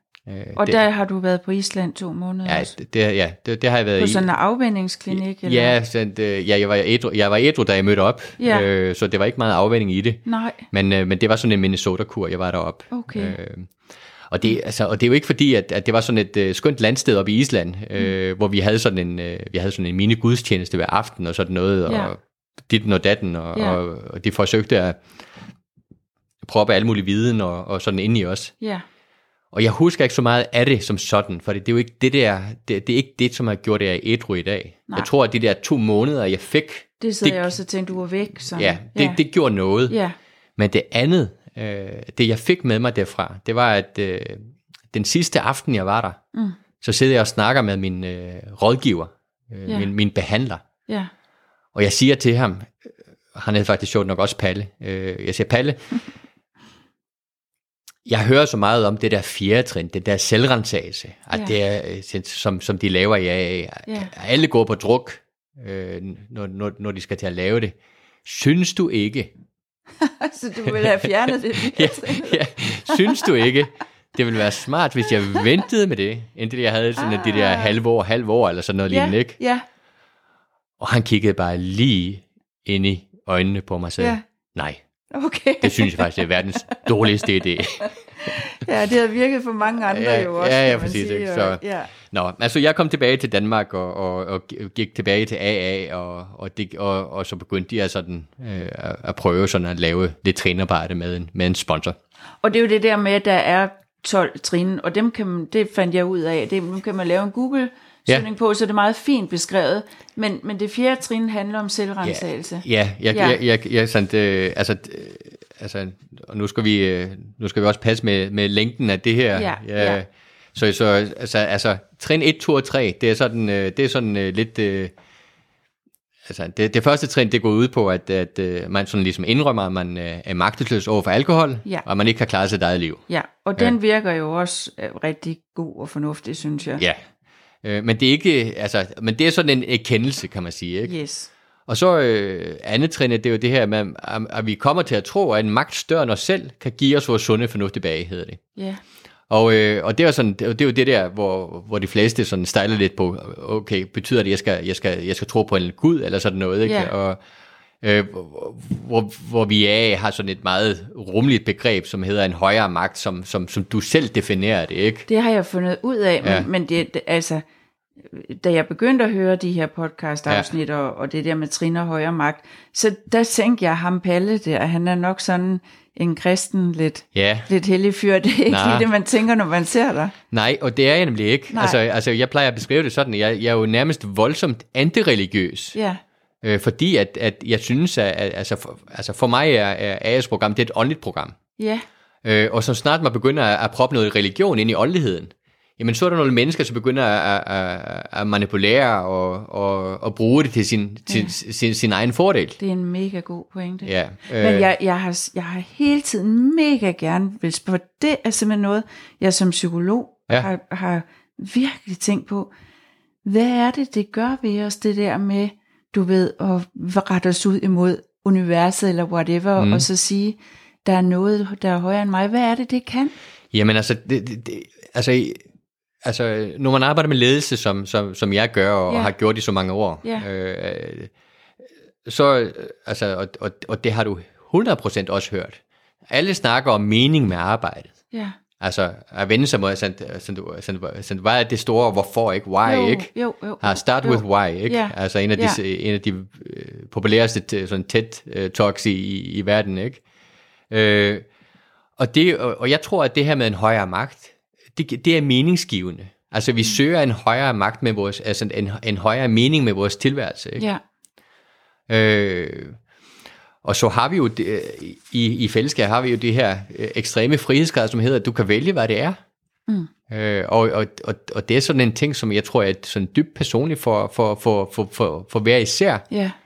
Øh, Og det, der har du været på Island to måneder ja, også. det, det, ja, det, det har jeg været På i. sådan en afvændingsklinik? Eller? Ja, sådan, øh, ja, jeg var ædru, jeg var ædru, da jeg mødte op, Ja. øh, så det var ikke meget afvænding i det. Nej, Men, øh, men det var sådan en Minnesota-kur, jeg var deroppe. Okay. Øh, og, det, altså, og det er jo ikke fordi, at, at det var sådan et øh, skønt landsted oppe i Island, Mm. øh, hvor vi havde sådan en, øh, vi havde sådan en mini-gudstjeneste hver aften og sådan noget, og Ja. dit og datten, og, Ja. og, og de forsøgte at proppe al mulig viden og, og sådan ind i os. ja, Og jeg husker ikke så meget af det som sådan, for det, det er jo ikke det der, det, det er ikke det, som har gjort, at jeg er ædru i dag. Nej. Jeg tror, at de der to måneder, jeg fik, det sidder Det- jeg også og tænkte, du var væk. Sådan. ja, det, ja. det gjorde noget. ja, Men det andet, øh, det jeg fik med mig derfra, det var, at øh, den sidste aften, jeg var der, Mm. så sidder jeg og snakker med min øh, rådgiver, øh, Ja. min, min behandler. ja, Og jeg siger til ham, øh, han hed faktisk sjovt nok også Palle, øh, jeg siger, Palle, jeg hører så meget om det der fjerde trin, den der selvrensagelse, at Ja. det er, øh, sind- som, som de laver i AA. Ja. Alle går på druk, øh, når, når, når de skal til at lave det. Synes du ikke, så du ville have fjernet det. ja, ja. Synes du ikke, det ville være smart, hvis jeg ventede med det, indtil jeg havde sådan ah. det der Ah. halve år, halve år eller sådan noget ja, lignende, ikke? ja, Og han kiggede bare lige ind i øjnene på mig og sagde, Ja. ja. nej, okay. det synes jeg faktisk det er verdens dårligste idé. Ja, det havde virket for mange andre Ja, jo også, ja, ja, kan man præcis, sige, ikke? og- Så- ja, Nå, altså jeg kom tilbage til Danmark og, og, og gik tilbage til AA, og, og, det, og, og så begyndte jeg sådan, øh, at- at prøve sådan at lave lidt trinarbejde med en, med en sponsor. Og det er jo det der med, at der er 12 trin, og dem kan man, det fandt jeg ud af, det, dem kan man lave en Google søgning ja. på, så det er meget fint beskrevet. Men, men det fjerde trin handler om selvrensagelse. Ja. Ja, jeg, Ja. ja. jeg, jeg, jeg sådan, øh, altså, øh, altså, og nu skal vi, øh, nu skal vi også passe med, med længden af det her. Ja, ja. Så, så altså, altså, trin 1, 2 og 3, det er sådan, øh, det er sådan øh, lidt, øh, altså, det, det første trin, det går ud på, at, at øh, man sådan ligesom indrømmer, at man øh, er magtesløs over for alkohol, Ja. og at man ikke har klaret sit eget liv. ja, og den virker jo også øh, rigtig god og fornuftig, synes jeg. Ja. Øh, men det er ikke, altså, men det er sådan en erkendelse, kan man sige, ikke? Yes. Og så øh, andet trin, det er jo det her med, at- at vi kommer til at tro, at en magt større end os selv kan give os vores sunde fornuft tilbage, hedder det. Ja, Og, øh, og det, er jo sådan, det er jo- det er jo det der, hvor, hvor de fleste sådan stejler lidt på, okay, betyder det, at jeg skal, jeg skal, jeg skal tro på en gud, eller sådan noget, ikke? Ja. Og, øh, hvor- hvor, hvor vi af har sådan et meget rumligt begreb, som hedder en højere magt, som, som, som du selv definerer det, ikke? det har jeg fundet ud af, men, ja. Ja. men det, det- altså, da jeg begyndte at høre de her podcast-afsnit ja. og, og det der med trin og højere magt, så der tænkte jeg ham Palle der, han er nok sådan en kristen lidt. Ja, lidt heldig fyr. Det er ikke Nej. lige det, man tænker, når man ser dig. nej, og det er jeg nemlig ikke. Nej. Altså, altså, jeg plejer at beskrive det sådan, jeg, jeg er jo nærmest voldsomt antireligiøs. Ja, Øh, fordi at, at jeg synes, at, at altså, for, altså for mig er, er AS program, det er et åndeligt program. ja, Øh, og så snart man begynder at, at proppe noget religion ind i åndeligheden, jamen så er der nogle mennesker, som begynder at, at, at manipulere og, og, og bruge det til sin, til ja. sin, sin egen fordel. Det er en mega god pointe. Ja, øh. Men jeg, jeg, har, jeg har hele tiden mega gerne vil spørge. Det er simpelthen noget, jeg som psykolog Ja. ja. har, har virkelig tænkt på. Hvad er det, det gør ved os, det der med, du ved, at rette os ud imod universet eller whatever, Mm. mm. og så sige, der er noget, der er højere end mig. Hvad er det, det kan? Jamen altså, det, det, det, altså, i- altså, når man arbejder med ledelse, som, som, som jeg gør og, Ja. og har gjort i så mange år, Ja. øh, så, øh, altså, og, og, og det har du 100% også hørt. Alle snakker om mening med arbejdet. Ja. Altså at vende sig mod, sådan, sådan, sådan, sådan, hvad er det store, hvorfor ikke, why jo, ikke? Jo, jo, Har Ah, start jo. with why, ikke? Ja. Altså en af de, en af de øh, populæreste øh, sådan TED øh, talks i, i, i verden, ikke? Øh, og, det, og, og jeg tror, at det her med en højere magt, det, det er meningsgivende. Altså Mm. vi søger en højere magt med vores, altså en, en højere mening med vores tilværelse, ikke? Ja, Øh, og så har vi jo det, øh, i, i fællesskab har vi jo det her øh, ekstreme frihedsgrad, som hedder, at du kan vælge, hvad det er. Mm. Øh, og, og, og, og det er sådan en ting, som jeg tror er sådan dybt personligt for, for, for, for, for, for hver især. ja,